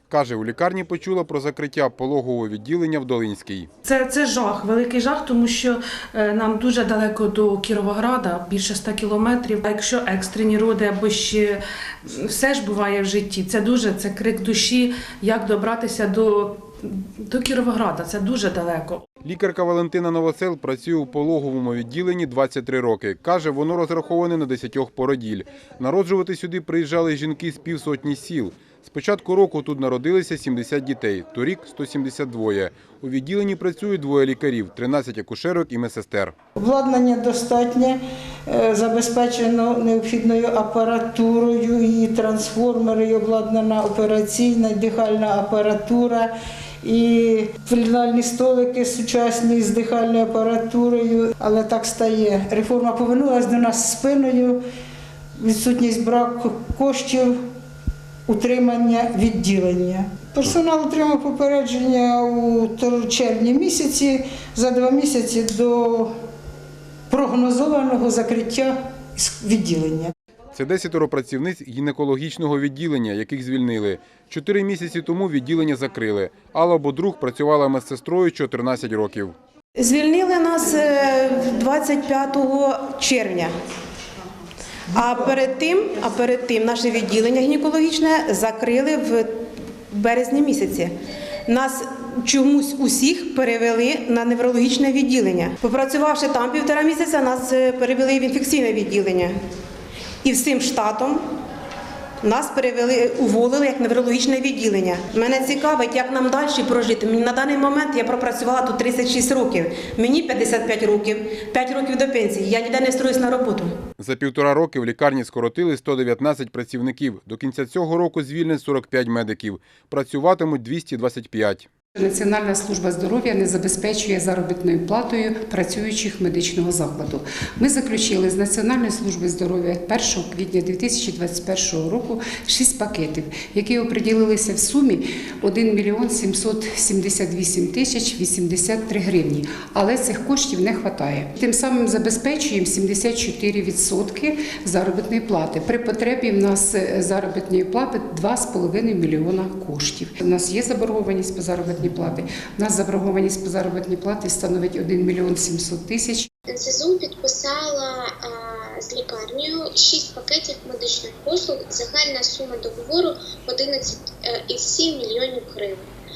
Каже, у лікарні почула про закриття пологового відділення в Долинській. Це, це жах, великий жах, тому що е, нам дуже далеко до Кіровограда, більше 100 кілометрів. А якщо екстрені роди або ще все ж буває в житті, це дуже це крик душі, як добратися до, до Кіровограда. Це дуже далеко. Лікарка Валентина Новосел працює у пологовому відділенні 23 роки. Каже, воно розраховане на 10 породіль. Народжувати сюди приїжджали жінки з півсотні сіл. З початку року тут народилися 70 дітей, торік 172. У відділенні працюють двоє лікарів, 13 акушерок і медсестер. Обладнання достатнє, е, забезпечено необхідною апаратурою, і трансформери, і обладнана операційна, дихальна апаратура, і філінальні столики сучасні з дихальною апаратурою. Але так стає. Реформа повернулася до нас спиною, відсутність браку коштів, утримання відділення. Персонал отримав попередження у червні місяці за два місяці до прогнозованого закриття відділення. Це 10 працівниць гінекологічного відділення, яких звільнили. Чотири місяці тому відділення закрили. Алла Бодруг працювала медсестрою 14 років. Звільнили нас е, 25 червня. А перед тим, а перед тим наше відділення гінекологічне закрили в березні місяці. Нас чомусь усіх перевели на неврологічне відділення. Попрацювавши там півтора місяця, нас е, перевели в інфекційне відділення. І всім штатом нас перевели, уволили як неврологічне відділення. Мене цікавить, як нам далі прожити. На даний момент я пропрацювала тут 36 років. Мені 55 років, 5 років до пенсії. Я ніде не строюсь на роботу. За півтора роки в лікарні скоротили 119 працівників. До кінця цього року звільнять 45 медиків. Працюватимуть 225. Національна служба здоров'я не забезпечує заробітною платою працюючих медичного закладу. Ми заключили з Національної служби здоров'я 1 квітня 2021 року 6 пакетів, які оприділилися в сумі 1 мільйон 778 тисяч 83 гривні. Але цих коштів не вистачає. Тим самим забезпечуємо 74% заробітної плати. При потребі в нас е, заробітної плати 2,5 мільйона коштів. У нас є заборгованість по заробітній платі. У нас заборгованість по заробітній платі становить 1 мільйон 700 тисяч. НСЗУ підписала з лікарнею 6 пакетів медичних послуг. Загальна сума договору 11,7 мільйонів гривень.